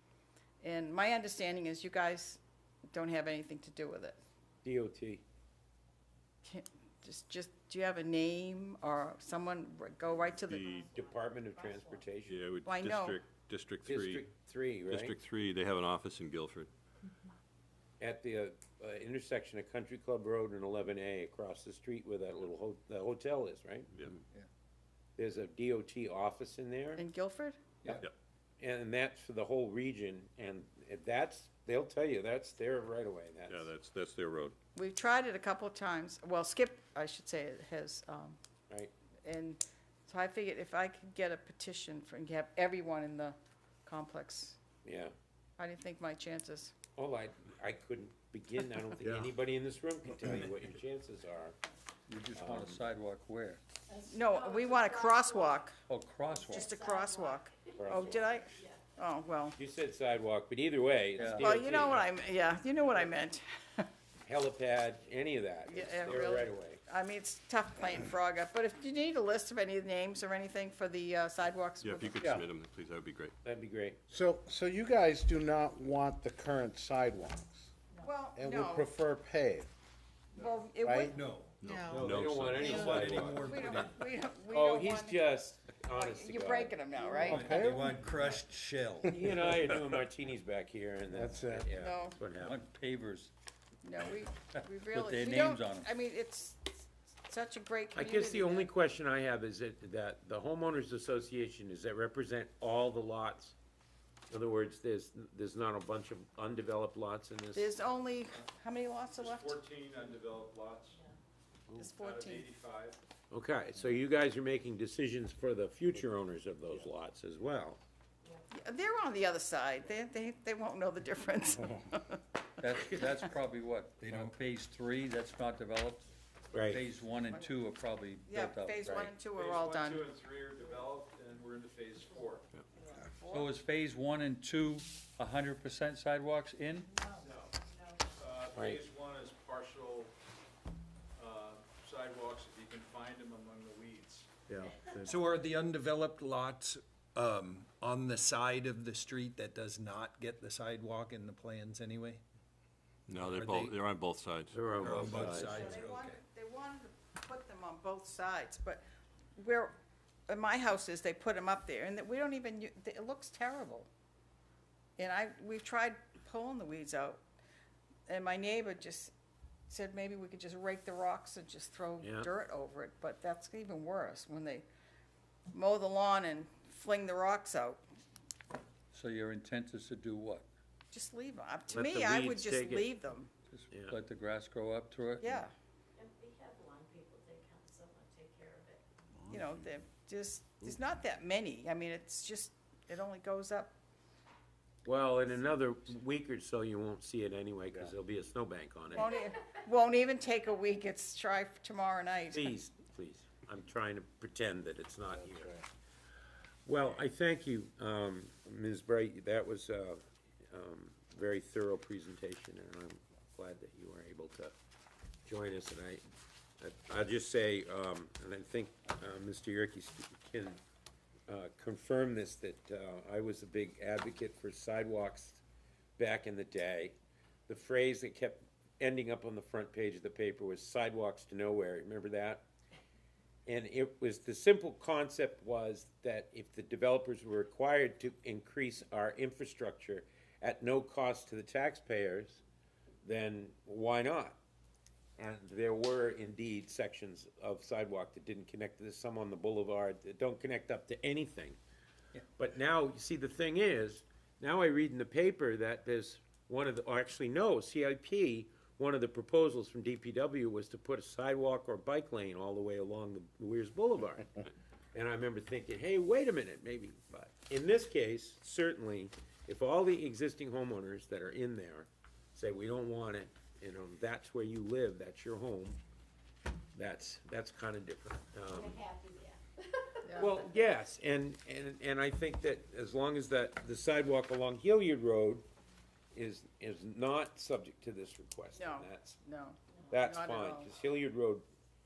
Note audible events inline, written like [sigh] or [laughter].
And my understanding is you guys don't have anything to do with it. [laughs] DOT. Can- Just, just, do you have a name or someone, r- go right to the, The, Department of Transportation. yeah, with Uh-huh. Well, I know. District, District Three. District Three, right? District Three, they have an office in Guilford. At the uh, uh, intersection of Country Club Road and eleven A, across the street where that little ho- the hotel is, right? Yeah, There's a DOT office in there, in Guilford? yeah. and that's for the whole region, and that's, they'll tell you, that's their right away, that's. Yeah, that's, that's their road. We've tried it a couple of times. Well, Skip, I should say, has, um, Right, And so I figured if I could get a petition for, and have everyone in the complex, yeah. I didn't think my chances. Well, I, I couldn't begin, I don't think Yeah. anybody in this room can tell you what your chances are. You just want a sidewalk where? No, we want a crosswalk, Oh, crosswalk. just a crosswalk. Oh, did I? Oh, well. You said sidewalk, but either way, it's Yeah. DOT. Well, you know what I, m- yeah, you know what I meant. Helipad, any of that, Yeah, it's yeah, their really. right away. I mean, it's tough playing frog up, but if you need a list of any names or anything for the uh, sidewalks. Yeah, with if you the- could submit them, please, that would be great. That'd be great. So, so you guys do not want the current sidewalks Well, and would no, prefer paved, well, it right? would, No. No, No, They don't want any sidewalk. sidewalk. we don't, we don't, we Oh, don't he's want. just, honest to You're God. Oh, breaking them now, right? Okay. They want crushed shell. He and I are doing martinis back here and that's. That's it. yeah, No. that's what happened. Want pavers. No, we, we [laughs] really, their we names don't, on 'em. I mean, it's such a great I community. guess the only that- question I have is that, that the homeowners association, does that represent all the lots? In other words, there's, there's not a bunch of undeveloped lots in this? There's only, how many lots are left? fourteen undeveloped lots There's out of fourteen. eighty-five. Okay, so you guys are making decisions for the future owners of those lots as well. Yeah, They're on the other side, they, they, they won't know the difference. That's, that's [laughs] probably what, on phase three, that's not developed? Right. Phase one and two are probably Yeah, built up. phase one and two Phase are all one, done. Two and three are developed, and we're into phase four. So is phase one and two a hundred percent sidewalks in? No. Uh, Right. phase one is partial, uh, sidewalks, if you can find them among the weeds. so are the undeveloped lots, um, on the side of the street that does not get the sidewalk in the plans anyway? No, they're Are both, they- they're on both sides. They're on Or on both both sides. sides, They wanted, okay. they wanted to put them on both sides, but where, in my house is, they put them up there, and that we don't even, u- it looks terrible. And I, we've tried pulling the weeds out, and my neighbor just said maybe we could just rake the rocks and just throw Yeah. dirt over it, but that's even worse, when they mow the lawn and fling the rocks out, So your intent is to do what? just leave them. To Let me, the I would weeds just take it. leave them, Just Yeah. let the grass grow up through it? yeah. And we have lawn people that come, someone take care of it. you know, they just, there's not that many. I mean, it's just, it only goes up. Well, in another week or so, you won't see it anyway, because there'll be a snowbank on Won't, it. [laughs] e- won't even take a week. It's try for tomorrow night. Please, please, I'm trying to pretend that it's not here. Well, I thank you, um, Ms. Bright, that was a, um, very thorough presentation, and I'm glad that you were able to join us, and I, I- I'll just say, um, and I think, uh, Mr. Yerkes can, uh, confirm this, that, uh, I was a big advocate for sidewalks back in the day. The phrase that kept ending up on the front page of the paper was sidewalks to nowhere, remember that? And it was, the simple concept was that if the developers were required to increase our infrastructure at no cost to the taxpayers, then why not? And there were indeed sections of sidewalk that didn't connect, there's some on the boulevard that don't connect up to anything. But now, you see, the thing is, now I read in the paper that there's one of the, or actually, no, CIP, one of the proposals from DPW was to put a sidewalk or bike lane all the way along the Weir's Boulevard. And I remember thinking, hey, wait a minute, maybe, but in this case, certainly, if all the existing homeowners that are in there say, we don't want it, you know, that's where you live, that's your home, that's, that's kinda different. Um, We're happy there. well, yes, and, and, and I think that as long as that, the sidewalk along Hilliard Road is, is not subject to this request, and No. that's, No. that's Not at fine, all. because Hilliard Road